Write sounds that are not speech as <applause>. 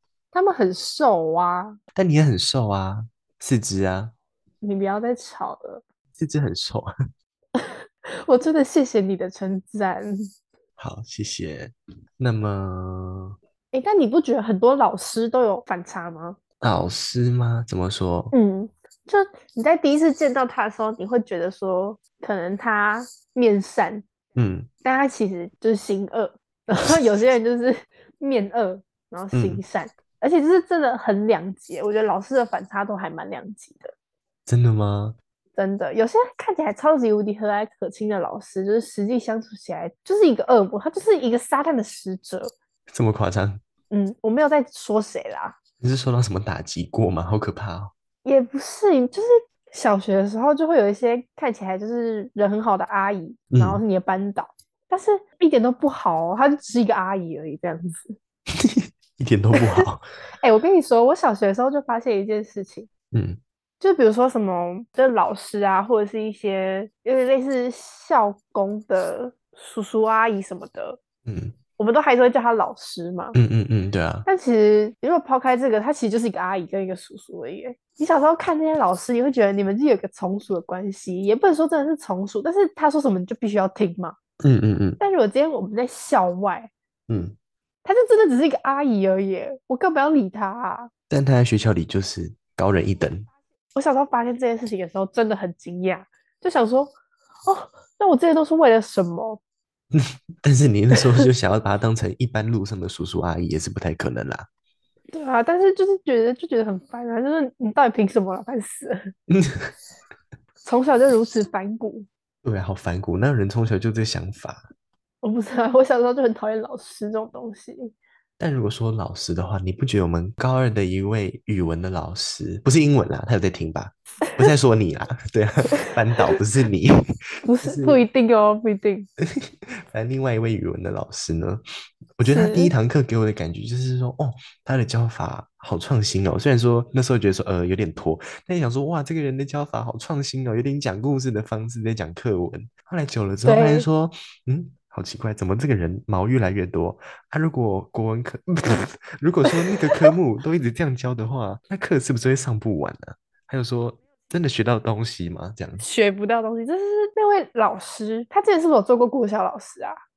他们很瘦啊，但你也很瘦啊，四肢啊，你不要再吵了，四肢很瘦。 <laughs> 我真的谢谢你的称赞。好，谢谢。那么诶，但你不觉得很多老师都有反差吗？老师吗？怎么说？嗯，就你在第一次见到他的时候，你会觉得说，可能他面善，嗯但他其实就是心恶。然后有些人就是面恶，然后心嗯善，而且就是真的很两极。我觉得老师的反差都还蛮两极的，真的吗？真的。有些看起来超级无敌和蔼可亲的老师，就是实际相处起来就是一个恶魔，他就是一个撒旦的使者。这么夸张？嗯，我没有在说谁啦，你是受到什么打击过吗？好可怕哦！也不是，就是小学的时候就会有一些看起来就是人很好的阿姨，然后嗯是你的班导，但是一点都不好哦，她就只是一个阿姨而已这样子。一点都不好。 <laughs> 哎、我跟你说，我小学的时候就发现一件事情，嗯就比如说什么，就是老师啊，或者是一些有点类似校工的叔叔阿姨什么的，嗯我们都还是会叫他老师嘛。嗯嗯嗯，对啊，但其实如果抛开这个，他其实就是一个阿姨跟一个叔叔而已欸。你小时候看那些老师，你会觉得你们是有一个从属的关系，也不能说真的是从属，但是他说什么你就必须要听嘛。嗯嗯嗯但如果今天我们在校外，嗯，他就真的只是一个阿姨而已欸，我更不要理他啊、但他在学校里就是高人一等。我小时候发现这件事情的时候，真的很惊讶，就想说，哦，那我这些都是为了什么？但是你那时候就想要把他当成一般路上的叔叔阿姨，也是不太可能啦。对啊，但是就是觉得就觉得很烦啊，就是你到底凭什么了？烦死了！嗯，从小就如此反骨，对啊，好反骨，那人从小就这个想法。我不知道，我小时候就很讨厌老师这种东西。但如果说老师的话，你不觉得我们高二的一位语文的老师，不是英文啦，他有在听吧？不是在说你啦，对啊，班导不是你，不就是不一定哦，不一定。反正另外一位语文的老师呢，我觉得他第一是堂课给我的感觉就是说，哦，他的教法好创新哦。虽然说那时候觉得说，呃，有点拖，但想说，哇，这个人的教法好创新哦，有点讲故事的方式在讲课文。后来久了之后，发现对说，嗯，好奇怪，怎么这个人毛越来越多？他、如果国文科， <laughs> 如果说那个科目都一直这样教的话，那课是不是会上不完呢、还有说，真的学到东西吗？这样子学不到东西，这是那位老师，他之前是不是有做过国小老师啊？